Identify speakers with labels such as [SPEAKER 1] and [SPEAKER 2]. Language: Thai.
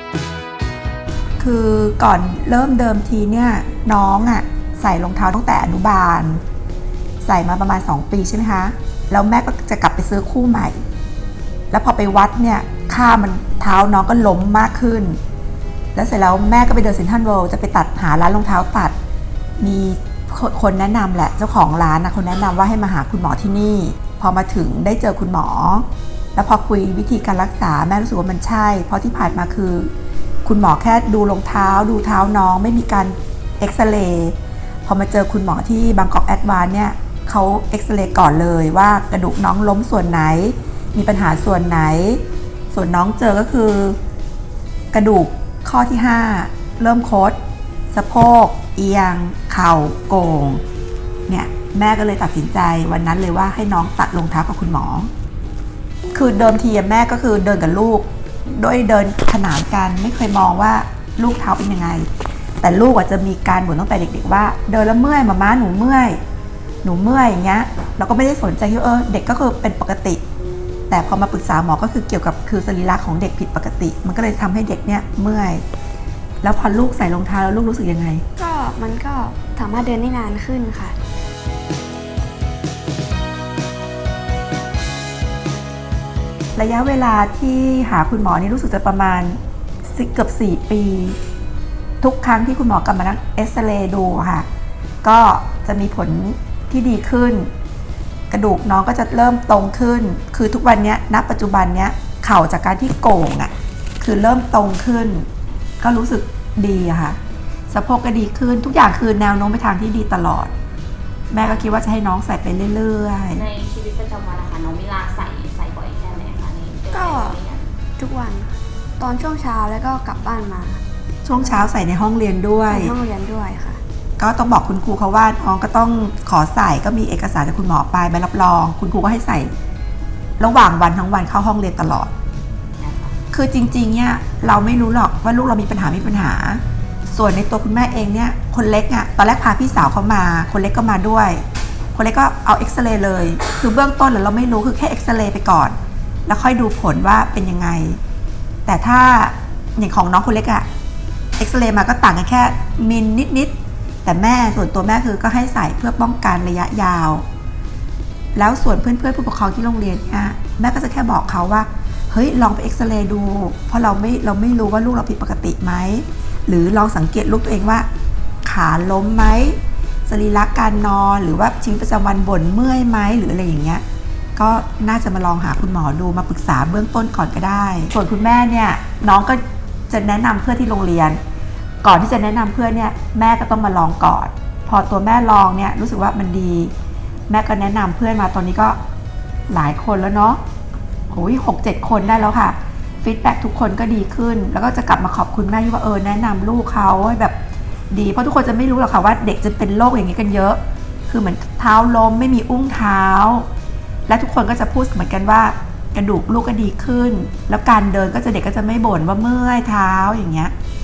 [SPEAKER 1] คือก่อนเริ่มเดิมทีเนี่ย น้องอะ่ะใส่รองเท้าตั้งแต่อนุบาล ใส่มาประมาณ 2 ปีใช่ไหมคะ แล้วแม่ก็จะกลับไปซื้อคู่ใหม่ แล้วพอไปวัดเนี่ยค่ามันเท้าน้องก็ล้มมากขึ้น แล้วเสร็จแล้วแม่ก็ไปเดินเซ็นทรัลเวิลด์จะไปตัดหาร้านรองเท้าตัด มี คนแนะนำแหละเจ้าของร้านนะคนแนะนำว่าให้มาหาคุณหมอที่นี่ พอมาถึงได้เจอคุณหมอ แล้วพอคุยวิธีการรักษาแม่รู้สึกว่ามันใช่ เพราะที่ผ่านมาคือ คุณหมอแค่ดูรองเท้า ดูเท้าน้อง ไม่มีการเอ็กซเรย์พอมาเจอคุณหมอที่บางกอกแอดวานเนี่ยเขาเอ็กซเรย์ก่อนเลยว่ากระดูกน้องล้มส่วนไหน มีปัญหาส่วนไหน ส่วนน้องเจอก็คือ กระดูกข้อที่ 5 เริ่มโคด สะโพก เอียง เข่าโก่งเนี่ยแม่ก็เลยตัดสินใจวันนั้นเลยว่าให้น้องตัดรองเท้ากับคุณหมอ คือเดิมทีแม่ก็คือเดินกับลูกโดยเดินขนานกันไม่เคยมองว่าลูกเท้าเป็นยังไง แต่ลูกอาจจะมีการบ่นตั้งแต่เด็กๆว่า เดินแล้วเมื่อยมาม้าหนูเมื่อยหนูเมื่อยอย่างเงี้ยเราก็ไม่ได้สนใจที่เออเด็กก็คือเป็นปกติ แต่พอมาปรึกษาหมอก็คือเกี่ยวกับคือสรีระของเด็กผิดปกติ มันก็เลยทำให้เด็กเนี่ยเมื่อย แล้วพอลูกใส่รองเท้าแล้วลูกรู้สึกยังไง
[SPEAKER 2] ก็มันก็สามารถเดินได้นานขึ้นค่ะ
[SPEAKER 1] ระยะเวลาที่หาคุณหมอนี่รู้สึกจะประมาณสิเกือบ4 ปี ทุกครั้งที่คุณหมอกลับมานั่งเอ็กซเรย์ดูอะค่ะ ก็จะมีผลที่ดีขึ้น กระดูกน้องก็จะเริ่มตรงขึ้น คือทุกวันเนี้ยณปัจจุบันเนี้ยเข่าจากการที่โก่งอะ่ะคือเริ่มตรงขึ้น ก็รู้สึกดีอะค่ะสะโพกก็ดีขึ้นทุกอย่างคือแนวโน้มไปทางที่ดีตลอด แม่ก็คิดว่าจะให้น้องใส่ไปเรื่อยๆ
[SPEAKER 3] ในชีวิตประจำวันนะคะน้องมิลาใส่ใส่บ่อยแค่ไหนคะนี่เจอ
[SPEAKER 2] ก็
[SPEAKER 3] ในโรงเรียน
[SPEAKER 2] ทุกวันค่ะตอนช่วงเช้าแล้วก็กลับบ้านมา
[SPEAKER 1] ช่วงเช้าใส่ในห้องเรียนด้วย
[SPEAKER 2] ในห้องเรียนด้วยค่ะ
[SPEAKER 1] ก็ต้องบอกคุณครูเขาว่าน้องก็ต้องขอใส่ก็มีเอกสารจากคุณหมอไปใบรับรอง คุณครูก็ให้ใส่ ระหว่างวันทั้งวันเข้าห้องเรียนตลอด
[SPEAKER 3] นะ คื
[SPEAKER 1] อจริงๆเนี่ยเราไม่รู้หรอกว่าลูกเรามีปัญหามีปัญหา ส่วนในตัวคุณแม่เองเนี่ยคนเล็กอะตอนแรกพาพี่สาวเขามา คนเล็กก็มาด้วย คนเล็กก็เอาเอ็กซเรย์เลย คือเบื้องต้นเราไม่รู้คือแค่เอ็กซเรย์ไปก่อน แล้วค่อยดูผลว่าเป็นยังไง แต่ถ้าอย่างของน้องคนเล็กอะเอ็กซเรย์มาก็ต่างกันแค่มิลนิดๆแต่แม่ส่วนตัวแม่คือก็ให้ใส่เพื่อป้องกันระยะยาว แล้วส่วนเพื่อนๆผู้ปกครองที่โรงเรียนเนี่ยแม่ก็จะแค่บอกเขาว่า เฮ้ยลองไปเอ็กซเรย์ดู เพราะเราไม่เราไม่รู้ว่าลูกเราผิดปกติไหมหรือลองสังเกตลูกตัวเองว่า ขาล้มไหมสรีระการนอนหรือว่าชีวิตประจำวันบ่นเมื่อยไหมหรืออะไรอย่างเงี้ยก็น่าจะมาลองหาคุณหมอดูมาปรึกษาเบื้องต้นก่อนก็ได้ ส่วนคุณแม่เนี่ยน้องก็จะแนะนำเพื่อนที่โรงเรียน ก่อนที่จะแนะนำเพื่อนเนี่ยแม่ก็ต้องมาลองก่อน พอตัวแม่ลองเนี่ยรู้สึกว่ามันดี แม่ก็แนะนำเพื่อนมาตอนนี้ก็หลายคนแล้วเนาะ โอ้ยหกเจ็ดคนได้แล้วค่ะฟีดแบ็ทุกคนก็ดีขึ้น แล้วก็จะกลับมาขอบคุณแม่ที่ว่าเออแนะนำลูกเขาให้แบบดี เพราะทุกคนจะไม่รู้หรอกค่ะว่าเด็กจะเป็นโรคอย่างนี้กันเยอะ คือเหมือนเท้าล้มไม่มีอุ้งเท้า และทุกคนก็จะพูดเหมือนกันว่ากระดูกลูกก็ดีขึ้น แล้วการเดินก็จะเด็กก็จะไม่บ่นว่าเมื่อยเท้าอย่างเงี้ย